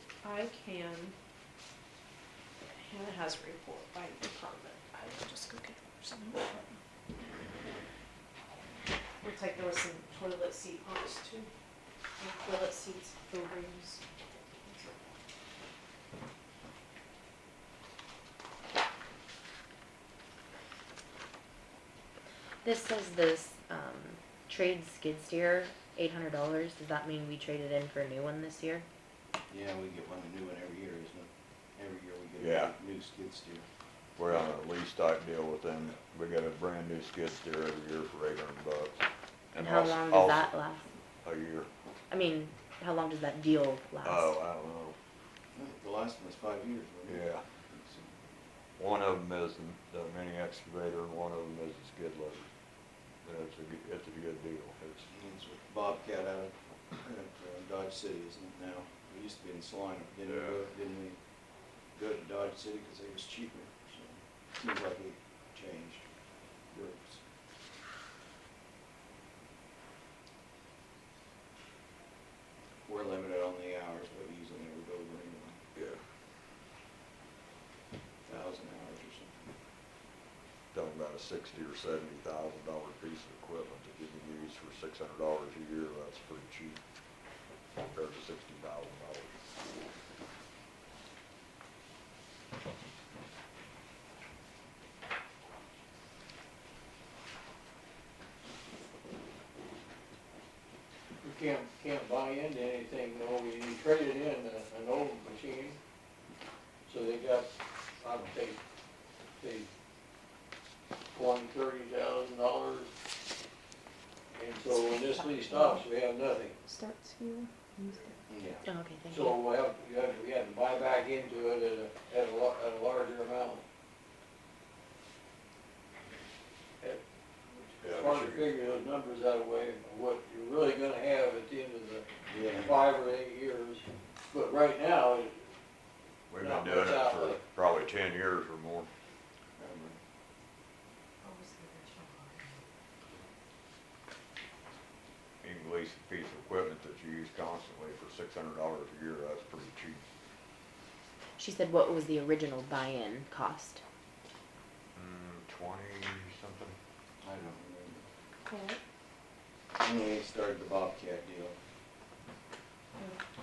I can, Hannah has a report by department, I will just go get some. Looks like there was some toilet seat bumps too, and toilet seats for rooms. This is this um, trade skid steer, eight hundred dollars. Does that mean we traded in for a new one this year? Yeah, we get one, a new one every year, isn't it? Every year we Yeah. get a new skid steer. We're on a lease type deal with them. We got a brand new skid steer every year for eight hundred bucks. And how also- long does also that last? A year. I mean, how long does that deal last? Oh, I don't know. The last one was five years, wasn't it? Yeah. One of them is the- the mini excavator and one of them is the skid loader. And it's a, g- it's a good deal. It's, It's with Bobcat out of out of, uh, Dodge City, isn't it now? We used to be in Salina, didn't we, go- didn't we go to Dodge City because it was cheaper? so Seems like we changed groups. We're limited on the hours, but we usually never go over anyone, yeah, thousand hours or something. talking about a sixty or seventy thousand dollar piece of equipment that you can use for six hundred dollars a year. That's pretty cheap compared to sixty thousand dollars. You can't, can't buy into anything, no, you traded in a- an old machine, so they got, I would say, they won thirty thousand dollars. And so when this lease stops, we have nothing, starts here. Yeah. Oh, okay, thank so we have, you have, we have to buy back into it at a, at a, lar- at a larger amount. It- Yeah, It's hard to sure. figure those numbers out of way, what you're really gonna have at the end of the Yeah. five or eight years, but right now, it- We've Not been doing much it out for there. probably ten years or more. Um, You can lease a piece of equipment that you use constantly for six hundred dollars a year, that's pretty cheap. you. She said, "What was the original buy-in cost?" Mm, twenty something? I don't remember. Correct. when we started the Bobcat deal.